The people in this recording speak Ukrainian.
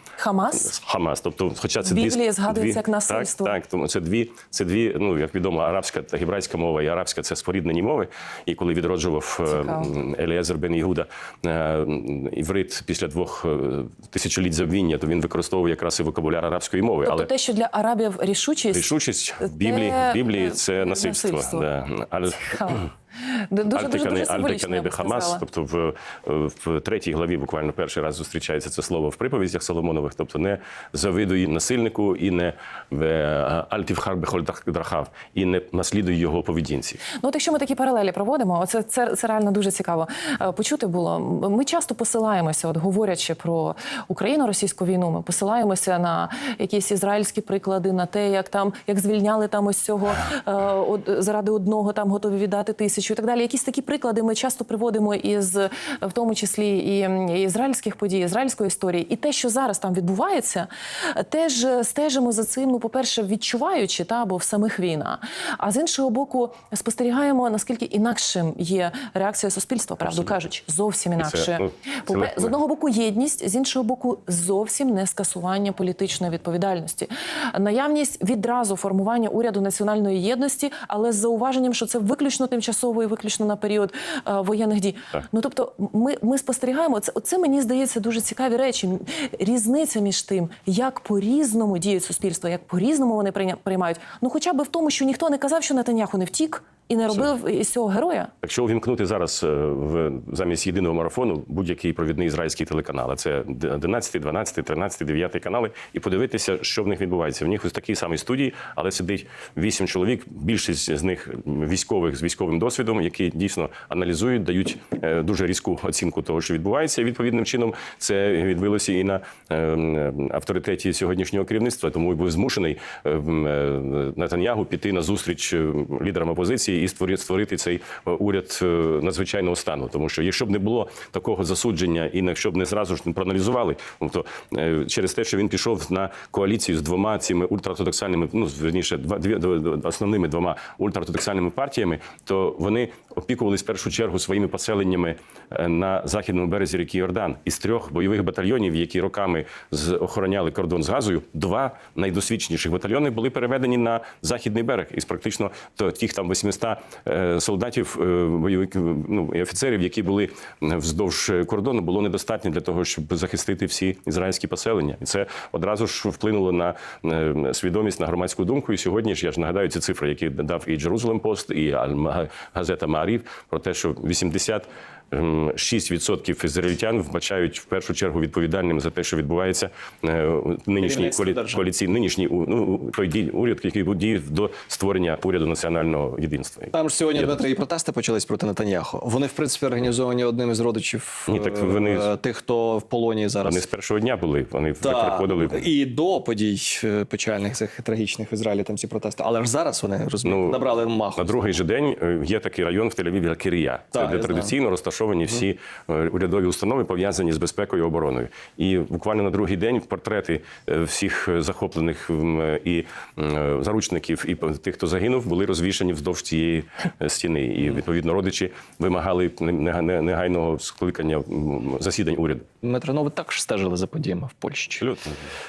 Хамас Хамас, тобто, хоча це В дві Біблії згадується як насильство. Так, так, тому це дві, це дві, ну як відомо, арабська та гебрайська мова і арабська це споріднені мови. І коли відроджував е, Еліезер бен Ігуда е, іврит після двох е, тисячоліть забвіння, то він використовував якраз і вокабуляр арабської мови. тобто Але те, що для арабів рішучість, рішучість в Біблії, в Біблії це насильство. насильство. Да. Але Дуже дуже дуже я би Хамас, тобто в, в третій главі буквально перший раз зустрічається це слово в приповістях Соломонових, тобто не завидуй насильнику і не альтівхар бехоль драхав, і не наслідуй його поведінці. Ну, от якщо ми такі паралелі проводимо, оце це, це реально дуже цікаво. Е, Почути було. Ми часто посилаємося, от говорячи про Україно-російську війну, ми посилаємося на якісь ізраїльські приклади, на те, як там як звільняли там ось цього е, заради одного там готові віддати тисячу і так далі. Якісь такі приклади ми часто приводимо із в тому числі і, ізраїльських подій, ізраїльської історії, і те, що зараз там відбувається, теж е, стежимо за цим. Ну, по-перше, відчуваючи та бо в самих війна. А з іншого боку, спостерігаємо наскільки інакшим є реакція суспільства, правду кажучи, зовсім інакше. ну, це з одного боку єдність, з іншого боку, зовсім не скасування політичної відповідальності. Наявність відразу формування уряду національної єдності, але з зауваженням, що це виключно тимчасово і виключно на період е, воєнних дій. Ну тобто, ми, ми спостерігаємо це. Оце мені здається дуже цікаві речі. Різниця між тим, як по-різному діють суспільство, як по-різному вони прийня- приймають. Ну, хоча б в тому, що ніхто не казав, що Нетаньяху не втік і не робив із цього героя. Якщо увімкнути зараз е, в замість єдиного марафону будь-який провідний ізраїльський телеканал, а це 11, 12, 13, 9 канали, і подивитися, що в них відбувається. В них ось такій самій студії, але сидить вісім чоловік. Більшість з них військових з військовим досвідом. Досвідом, які дійсно аналізують, дають е, дуже різку оцінку того, що відбувається. Відповідним чином це відбилося і на е, авторитеті сьогоднішнього керівництва. Тому був змушений е, е, піти на зустріч лідерам опозиції і створити, цей уряд надзвичайного стану. Тому що якщо б не було такого засудження, і якщо б не зразу ж не проаналізували, е, через те, що він пішов на коаліцію з двома цими ультраортодоксальними, ну верніше, два дві- основними двома ультраортодоксальними партіями, то вони опікувались в першу чергу своїми поселеннями е, на західному березі ріки Йордан. Із трьох бойових батальйонів, які роками охороняли кордон з Газою, два найдосвідченіших батальйони були переведені на західний берег. Із практично то тих там 800 е, солдатів, е, бойовиків ну і офіцерів, які були вздовж кордону, було недостатньо для того, щоб захистити всі ізраїльські поселення. І це одразу ж вплинуло на свідомість на громадську думку. І сьогодні ж я ж нагадаю ці цифри, які дав і Jerusalem Post, і газета Марів про те, що 80 ем, 6% ізраїльтян вбачають в першу чергу відповідальним за те, що відбувається е, нинішній Керівництво коалі... держави. коаліційний нинішній ну, той дій уряд, який був діяв до створення уряду національного єдинства. Там ж сьогодні Дмитро, і протести почались проти Нетаньяху. Вони, в принципі, організовані одним із родичів Ні, так е, вони- тих, хто в полоні зараз. Вони з першого дня були. Вони Так. приходили. І до подій е, печальних цих трагічних в Ізраїлі там ці протести. Але ж зараз вони розумієте, Ну, набрали маху. На другий же день є такий район в Тель-Авіві Кирія. Це де традиційно розташовані всі е, урядові установи, пов'язані з безпекою і обороною. І буквально на другий день портрети е, всіх е, захоплених і заручників, і тих, хто загинув, були розвішані вздовж цієї стіни. І відповідно родичі вимагали нега- негайного скликання засідань уряду. Дмитро, ну ви також стежили за подіями в Польщі. Абсолютно.